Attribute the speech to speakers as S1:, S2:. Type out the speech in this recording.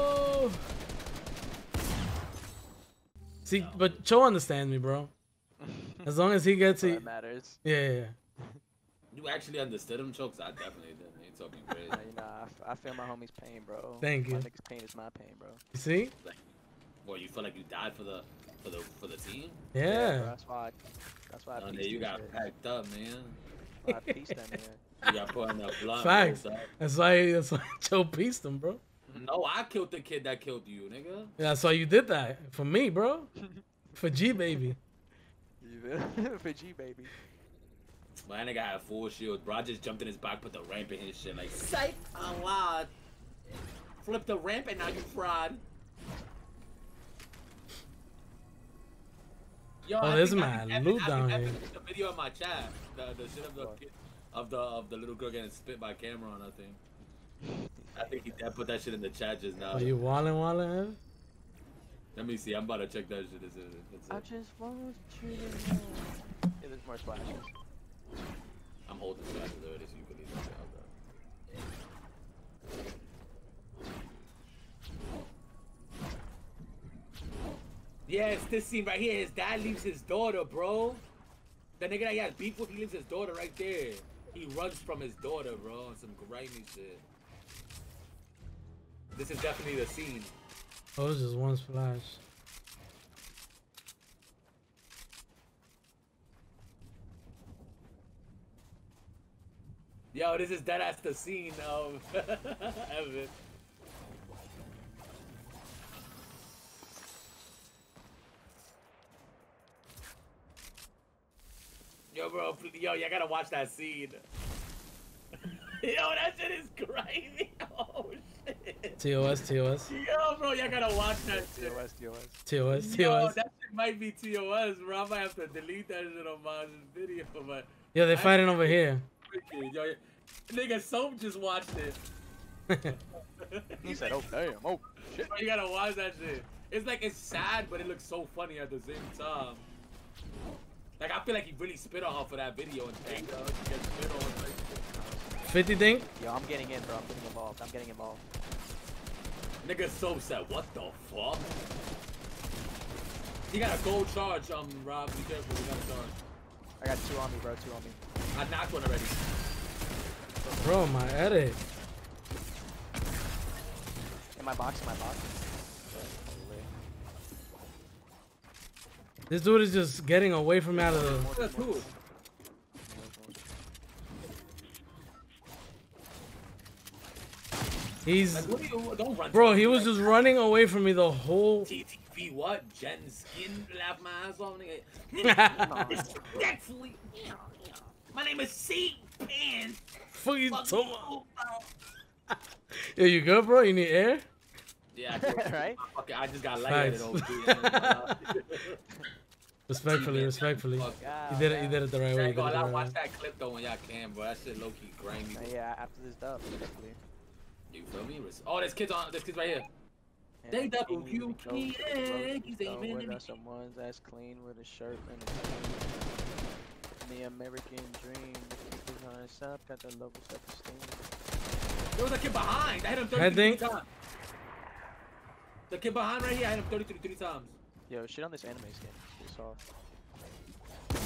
S1: See, but Cho understand me, bro. As long as he gets
S2: That's
S1: it,
S2: matters.
S1: yeah, yeah, yeah.
S3: You actually understood him, Chokes? I definitely didn't. You talking crazy.
S2: Yeah, you know, I, f- I feel my homie's pain, bro.
S1: Thank you.
S2: My
S1: you.
S2: nigga's pain is my pain, bro.
S1: You see?
S3: Well, you feel like you died for the for the for the team?
S2: bro,
S1: Yeah.
S2: that's why. I, that's why I
S3: Oh,
S2: pieced
S3: you got
S2: shit.
S3: packed up, man.
S2: That's why I pieced that man.
S3: You got put in the blood.
S1: Facts.
S3: bro.
S1: That's why. That's why Cho pieced him, bro.
S3: No, I killed the kid that killed you, nigga.
S1: Yeah, that's why you did that for me, bro. For G baby.
S2: For G, baby.
S3: My nigga had full shield, bro. I just jumped in his back, put the ramp in his shit, like psych unlocked. Flip the ramp and now you fraud. Yo,
S1: Oh,
S3: I
S1: there's
S3: think- I
S1: mad
S3: think Evan-
S1: loot down
S3: think
S1: here.
S3: The video in my chat, the, the shit of the of the of the little girl getting spit by Cameron. I think. I think he I put that shit in the chat just now.
S1: Are you walling, walling? Ev?
S3: Let me see. I'm about to check that shit. Is it? That's
S2: I
S3: it.
S2: just want you to know. Yeah, there's more splashes.
S3: I'm holding fast already, so you can leave that out. Yeah, it's this scene right here. His dad leaves his daughter, bro. The nigga that he has beef with, he leaves his daughter right there. He runs from his daughter, bro, on some grimy shit. This is definitely the scene.
S1: Oh, it's just one splash.
S3: Yo, this is dead ass the scene of um, Evan. Yo, bro, yo, y'all gotta watch that scene. yo, that shit is grimy. Oh shit.
S1: TOS, TOS,
S3: Yo, bro, y'all gotta watch that shit.
S2: TOS, TOS.
S1: TOS, TOS.
S3: Yo, that shit might be TOS, bro. I might have to delete that shit on my video, but
S1: Yeah, they're fighting over here.
S3: yo, nigga, Soap just watched it.
S2: He said, oh, damn. Oh, shit.
S3: Bro, you gotta watch that shit. It's like it's sad, but it looks so funny at the same time. Like I feel like he really spit on her for that video and thank her. She gets spit on. Like,
S1: 50 think?
S2: Yo, I'm getting in, bro. I'm getting involved. I'm getting involved.
S3: nigga so sad. What the fuck? He got a gold charge, um, Rob. Be careful. He got a charge.
S2: I got two on me, bro. Two on me.
S3: I knocked one already.
S1: Bro, my edit.
S2: In my box, in my box.
S1: This dude is just getting away from me out of the.
S3: Cool.
S1: He's.
S3: Like, do don't run.
S1: Bro, he was
S3: like,
S1: just running away from me the whole.
S3: TTV what? Jen Skin laugh my ass off, nigga. My name is C Pan.
S1: Fuck you
S3: Fuck
S1: talking
S3: you.
S1: about? Yo, you good, bro? You need air?
S3: Yeah, I,
S2: right?
S3: Fuck it, I just got lightheaded
S1: Facts.
S3: over here.
S1: Respectfully, respectfully.
S3: Fuck.
S1: You did it. You did it the right way. You
S3: ain't
S1: did it
S3: gonna
S1: the right
S3: watch
S1: way.
S3: that clip though when y'all can, bro. That shit low key grimy.
S2: Yeah, after this dub, definitely.
S3: You feel me? Oh, there's kids on. There's kids right here.
S2: And
S3: They double
S2: king
S3: Q
S2: goes
S3: key,
S2: to the road,
S3: yeah,
S2: he's
S3: he's
S2: done
S3: aiming
S2: with
S3: at
S2: us, someone's ass clean with a shirt and a jean. The American dream, the people's on his up, got the local self-esteem.
S3: There was a kid behind. I hit him
S1: I
S3: 33 times. The kid behind right here, I hit him 33 times.
S2: Yo, shit on this anime skin. It's soft.